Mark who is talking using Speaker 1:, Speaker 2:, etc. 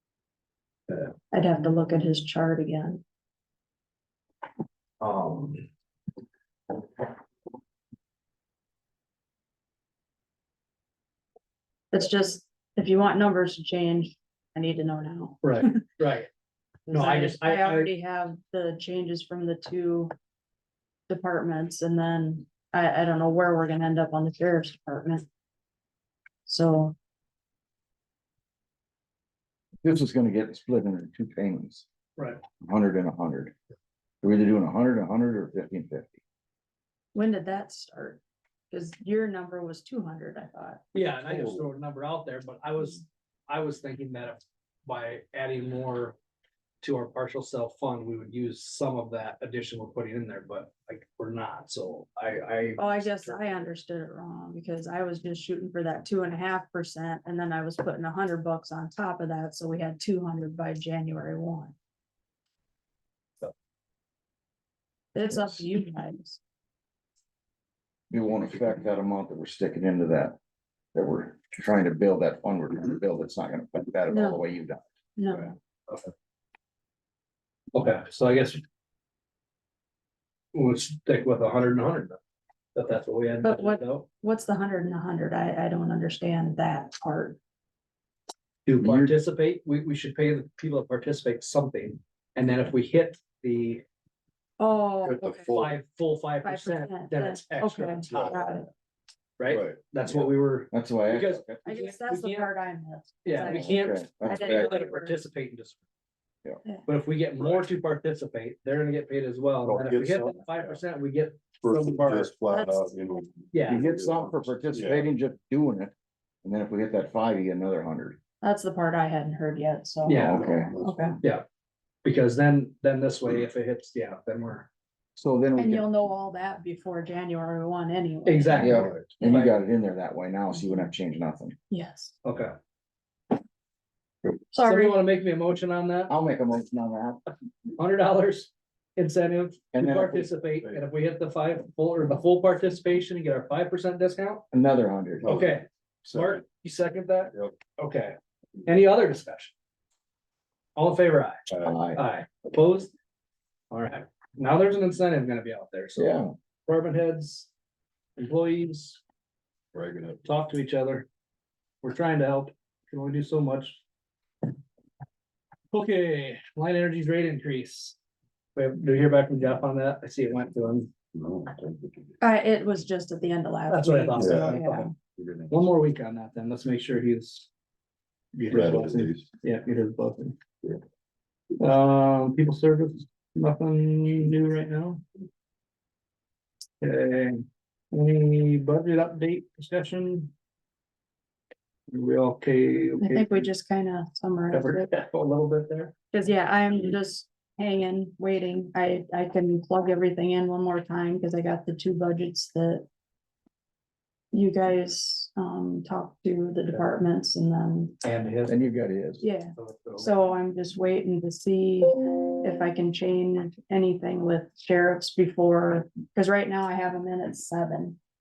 Speaker 1: Yeah.
Speaker 2: I'd have to look at his chart again.
Speaker 1: Um.
Speaker 2: It's just, if you want numbers to change, I need to know now.
Speaker 1: Right, right. No,
Speaker 2: 'Cause
Speaker 1: I just- I-
Speaker 2: I
Speaker 1: I-
Speaker 2: already have the changes from the two departments and then I, I don't know where we're gonna end up on the sheriff's department. So,
Speaker 3: This is gonna get split into two payments,
Speaker 1: Right.
Speaker 3: a hundred and a hundred. We're either doing a hundred, a hundred, or fifteen fifty.
Speaker 2: when did that start? Cause your number was two hundred, I thought.
Speaker 1: Yeah, and I just throw a number out there, but I was, I was thinking that by adding more. To our partial self fund, we would use some of that addition we're putting in there, but like, we're not, so I, I,
Speaker 2: Oh, I guess I understood it wrong because I was just shooting for that two and a half percent and then I was putting a hundred bucks on top of that, so we had two hundred by January one. It's up to you guys.
Speaker 3: It won't affect that amount that we're sticking into that, that we're trying to build that fund, we're trying to build, it's not gonna affect that at all the
Speaker 2: No.
Speaker 3: way you've done.
Speaker 2: No,
Speaker 1: okay, so I guess. We'll stick with a hundred and a hundred, then, if that's what we had.
Speaker 2: But what- what's the hundred and a hundred? I, I don't understand that part.
Speaker 1: To
Speaker 3: You're-
Speaker 1: participate, we, we should pay the people that participate something, and then if we hit the
Speaker 2: Oh.
Speaker 4: With the
Speaker 2: okay.
Speaker 4: full-
Speaker 1: five, full five percent,
Speaker 2: 5%,
Speaker 1: then it's
Speaker 2: then-
Speaker 1: extra
Speaker 2: okay,
Speaker 1: on top,
Speaker 2: got it.
Speaker 1: right? That's what we were.
Speaker 3: That's why. I-
Speaker 1: Because-
Speaker 2: I
Speaker 1: We
Speaker 2: guess
Speaker 1: can't-
Speaker 2: that's
Speaker 1: we
Speaker 2: the
Speaker 1: can't-
Speaker 2: part I missed.
Speaker 1: Yeah, we
Speaker 2: Right.
Speaker 1: can't,
Speaker 3: Okay, that's
Speaker 2: I
Speaker 1: we can't
Speaker 3: correct.
Speaker 1: let it participate in this.
Speaker 3: Yeah.
Speaker 2: Yeah.
Speaker 1: But if we get more to participate, they're gonna get paid as well.
Speaker 4: Well,
Speaker 1: And if we
Speaker 4: get
Speaker 1: hit
Speaker 4: some,
Speaker 1: that five percent, we get,
Speaker 4: Versus
Speaker 1: Some are-
Speaker 4: just flat
Speaker 2: That's-
Speaker 4: out, you know,
Speaker 1: yeah,
Speaker 3: You get something for participating, just doing it, and then if we hit that five, you get another hundred.
Speaker 2: That's the part I hadn't heard yet, so.
Speaker 1: Yeah.
Speaker 3: Okay,
Speaker 2: Okay,
Speaker 1: because then, then this way, if it hits, yeah, then we're.
Speaker 3: so then we
Speaker 2: and
Speaker 3: can,
Speaker 2: you'll know all that before January one anyway.
Speaker 1: Exactly,
Speaker 3: Yeah. and
Speaker 1: Right.
Speaker 3: you got it in there that way now, so you wouldn't have changed nothing.
Speaker 2: Yes,
Speaker 1: okay. Somebody
Speaker 2: sorry.
Speaker 1: wanna make me a motion on that?
Speaker 3: I'll make a motion on that,
Speaker 1: Hundred dollars incentive
Speaker 3: and
Speaker 1: to
Speaker 3: then if we-
Speaker 1: participate, and if we hit the five, full, or the full participation, and get our five percent discount,
Speaker 3: another hundred.
Speaker 4: Okay.
Speaker 1: okay.
Speaker 4: so-
Speaker 1: Mark, you second that?
Speaker 4: Yep.
Speaker 1: Okay, any other discussion? All in favor, aye?
Speaker 3: Aye.
Speaker 1: Aye, opposed? All right, now there's an incentive gonna be out there, so
Speaker 3: Yeah,
Speaker 1: department heads, employees,
Speaker 4: We're gonna-
Speaker 1: talk to each other. We're trying to help, can only do so much. Okay, line energy's rate increase. We have, do you hear back from Jeff on that? I see it went to him.
Speaker 4: no, I think we can-
Speaker 2: Uh, it was just at the end of last.
Speaker 1: That's what I
Speaker 2: week.
Speaker 1: thought.
Speaker 4: Yeah.
Speaker 2: Yeah.
Speaker 4: we're gonna-
Speaker 1: One more week on that then, let's make sure he's. you hear
Speaker 4: Rattle
Speaker 1: what's in.
Speaker 4: these.
Speaker 1: Yeah, it is buzzing.
Speaker 4: Yeah.
Speaker 1: Um, people service, nothing new right now. Okay, any budget update discussion? Are We all okay?
Speaker 2: I think we
Speaker 1: okay?
Speaker 2: just kind of summarized
Speaker 1: Covered
Speaker 2: it,
Speaker 1: that A little bit there.
Speaker 2: because yeah, I'm just hanging, waiting. I, I can plug everything in one more time, because I got the two budgets that you guys, um, talked to the departments and then,
Speaker 1: And his.
Speaker 3: and you got his.
Speaker 2: yeah. So I'm just waiting to see if I can change anything with sheriffs before, because right now I have them in at seven.